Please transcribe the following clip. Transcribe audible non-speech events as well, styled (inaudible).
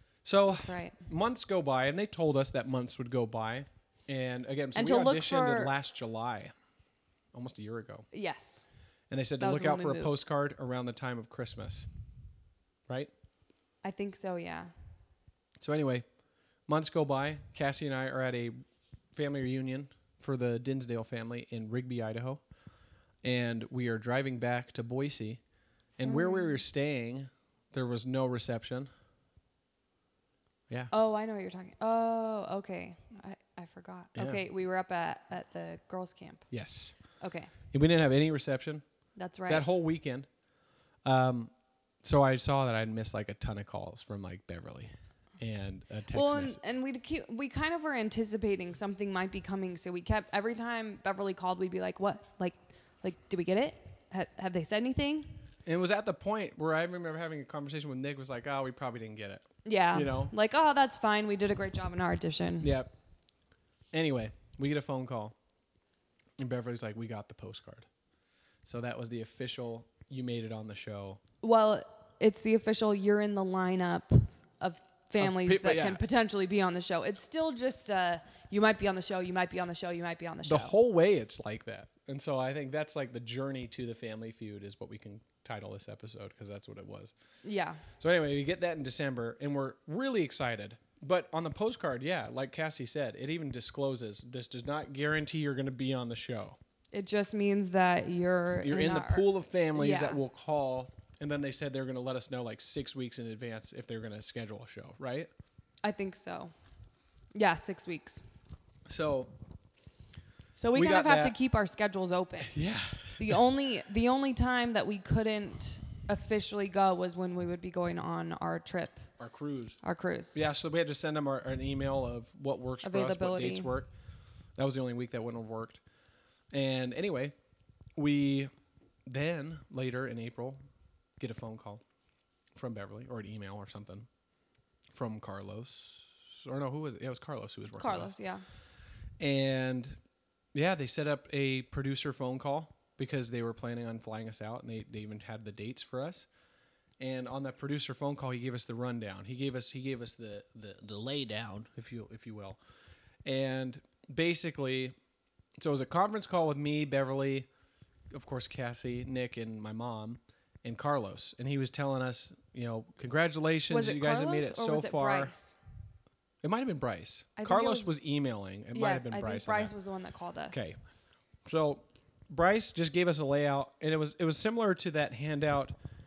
So That's right. months go by, and they told us that months would go by. And again, so And we to look auditioned for- last July, almost a year ago. Yes. And they said That to was look when out we for moved. a postcard around the time of Christmas. Right? I think so. Yeah. So, anyway, months go by. Cassie and I are at a family reunion for the Dinsdale family in Rigby, Idaho. and we are driving back to Boise. And where we were staying, there was no reception. Yeah. Oh, I know what you're talking. Oh, okay. I, I forgot. Yeah. Okay, we were up at, at the girls' camp. Yes. Okay, And we didn't have any reception that's right. that whole weekend. Um, so I saw that I'd missed like a ton of calls from like Beverly and a text well, and, message. and we keep we kind of were anticipating something might be coming, so we kept every time Beverly called, we'd be like, "What? Like, like, did we get it? Have, have they said anything?" And it was at the point where I remember having a conversation with Nick was like, oh, we probably didn't get it. Yeah, You know? like, oh, that's fine. We did a great job in our audition. Yep. Anyway, we get a phone call, and Beverly's like, "We got the postcard." So that was the official. You made it on the show. Well, it's the official. You're in the lineup of families people, that yeah. can potentially be on the show. It's still just uh, you might be on the show. You might be on the show. You might be on the show. The whole way, it's like that. And so I think that's like the journey to the family feud is what we can title this episode because that's what it was. yeah. So anyway, we get that in December, and we're really excited. But on the postcard, yeah, like Cassie said, it even discloses this does not guarantee you're going to be on the show. It just means that you're You're in, the our- pool of families yeah. that will call, and then they said they're going to let us know like six weeks in advance if they're going to schedule a show, right? I think so. Yeah, six weeks. So So we, We kind of got have to that. keep our schedules open. yeah, (laughs) The only the only time that we couldn't officially go was when we would be going on our trip, our cruise. our cruise. Yeah, so we had to send them our, an email of what works for us, what Availability. dates work. That was the only week that wouldn't have worked. And anyway, we then later in April get a phone call from Beverly or an email or something from Carlos. Or no, who was it? Yeah, it was Carlos who was working. with us. Carlos, yeah. and yeah, they set up a producer phone call because they were planning on flying us out, and they, they even had the dates for us. And on that producer phone call, he gave us the rundown. He gave us he gave us the the, the lay down, if you if you will. And basically, so it was a conference call with me, Beverly, of course, Cassie, Nick, and my mom, and Carlos. And he was telling us, you know, congratulations, Was it you guys Carlos have made it or so was it far. Bryce? It might have been Bryce. I think it Carlos was- was, emailing. It yes, might have been I Bryce. think on that. Bryce was the one that called us. Okay. So Bryce just gave us a layout and it was it was similar to that handout